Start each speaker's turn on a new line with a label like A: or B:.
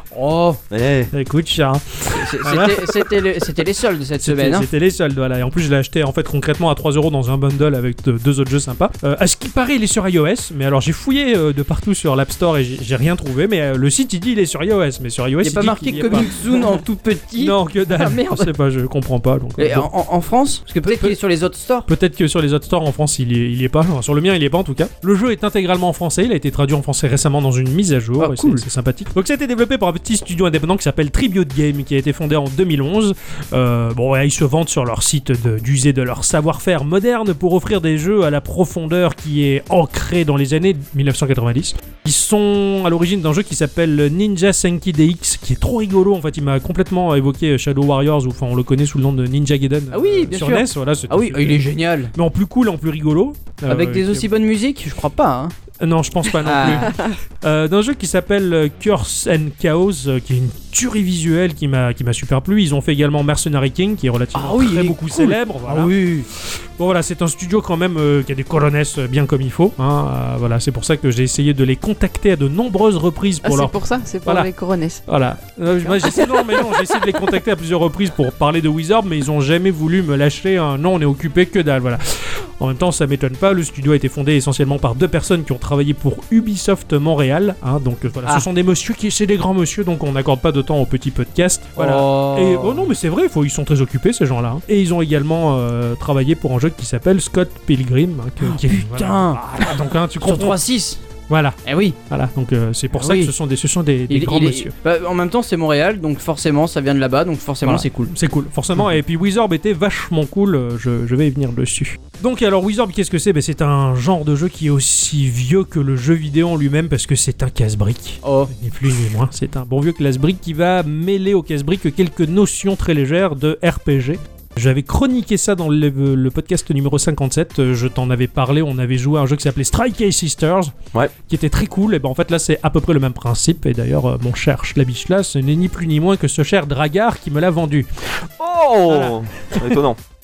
A: Oh,
B: Eh,
C: Ça coûte cher. hein.
A: c'est-
C: Voilà.
A: c'était- c'était le- c'était les soldes cette semaine.
C: C'était
A: hein.
C: c'était les soldes, voilà. Et en plus, je l'ai acheté en fait concrètement à 3 euros dans un bundle avec de- deux autres jeux sympas. Euh, à ce qui paraît, il est sur iOS, mais alors j'ai fouillé euh, de partout sur l'App Store et j'ai j'ai rien trouvé. Mais euh, le site il dit il est sur iOS, mais sur
A: Il
C: iOS
A: n'y a pas
C: dit
A: marqué
C: qu'il y est
A: Comic Zone en tout petit.
C: Non, que dalle.
A: Ah, merde.
C: Je sais pas, je comprends pas. donc,
A: Et
C: euh,
A: en, en- en France Parce que peut-être qu'il est sur les autres stores.
C: Peut-être que sur les autres stores en France, il y est, il y est pas. Enfin, sur le mien, il y est pas en tout cas. Le jeu est intégralement en français. Il a été traduit en français récemment dans une mise à jour.
A: Ah,
C: et c'est-
A: cool.
C: C'est sympathique. Donc, ça a été développé par un petit studio indépendant qui s'appelle Tribute Game, qui a été fondé en 2011. Euh, bon, ouais, ils se vantent sur leur site de- d'user de leur savoir-faire moderne pour offrir des jeux à la profondeur qui est ancrée dans les années 1990. Ils sont à l'origine d'un jeu qui s'appelle Ninja Senki DX, qui est trop rigolo. En fait, il m'a complètement évoqué Shadow Warriors, ou enfin, on le connaît sous le nom de Ninja Gaiden. euh,
A: Ah oui, bien
C: sur
A: sûr.
C: NES, voilà, c'est-
A: Ah oui,
C: c'est-
A: il est génial.
C: mais en plus cool, en plus rigolo. Euh,
A: Avec des
C: qui-
A: aussi bonnes musiques Je crois pas. Hein.
C: Euh, Non, je pense pas non
A: Ah.
C: plus. Euh, D'un jeu qui s'appelle euh, Curse and Chaos, euh, qui est une tuerie visuelle qui m'a qui m'a super plu. Ils ont fait également Mercenary King, qui est relativement
A: Ah oui,
C: très
A: il est
C: beaucoup
A: cool.
C: célèbre. voilà.
A: Ah oui.
C: Bon voilà, c'est un studio quand même euh, qui a des colonesses euh, bien comme il faut. hein. Euh, voilà, c'est pour ça que j'ai essayé de les contacter à de nombreuses reprises
D: Ah,
C: pour leur
D: c'est pour ça, c'est pour
C: Voilà.
D: les coronets.
C: voilà. Euh, moi, j'ai essayé- non, mais non, j'ai essayé de les contacter à plusieurs reprises pour parler de Wizard, mais ils ont jamais voulu me lâcher un non, on est occupé que dalle. Voilà. En même temps, ça m'étonne pas. Le studio a été fondé essentiellement par deux personnes qui ont travaillé pour Ubisoft Montréal. hein, donc euh, voilà,
A: Ah.
C: ce sont des messieurs qui, c'est des grands messieurs, donc on n'accorde pas de temps aux petits podcasts. Voilà.
A: Oh.
C: Et oh non mais c'est vrai, faut, ils sont très occupés ces gens-là. hein. Et ils ont également euh, travaillé pour un jeu qui s'appelle Scott Pilgrim. hein, que- qui-
A: Ah, putain.
C: voilà. donc hein, tu
A: Sur
C: comprends.
A: 3-6.
C: Voilà,
A: Eh oui.
C: voilà. Donc euh, c'est pour ça
A: Oui.
C: que ce sont des, ce sont des, des
A: Il-
C: grands
A: il est-
C: messieurs.
A: bah, en même temps, c'est Montréal, donc forcément, ça vient de là-bas, donc forcément,
C: Voilà.
A: c'est cool.
C: C'est cool, forcément. Et puis Wizorb était vachement cool, euh, je, je vais y venir dessus. Donc alors Wizorb, qu'est-ce que c'est Ben, C'est un genre de jeu qui est aussi vieux que le jeu vidéo en lui-même parce que c'est un casse-brique.
A: Oh.
C: Ni plus ni moins, c'est un bon vieux casse-brique qui va mêler au casse-brique quelques notions très légères de RPG. J'avais chroniqué ça dans le, le podcast numéro 57, euh, je t'en avais parlé, on avait joué à un jeu qui s'appelait Strike A Sisters,
B: Ouais.
C: qui était très cool, et ben en fait là c'est à peu près le même principe, et d'ailleurs euh, mon cher Schlabich là, ce n'est ni plus ni moins que ce cher Dragar qui me l'a vendu.
B: Oh Étonnant.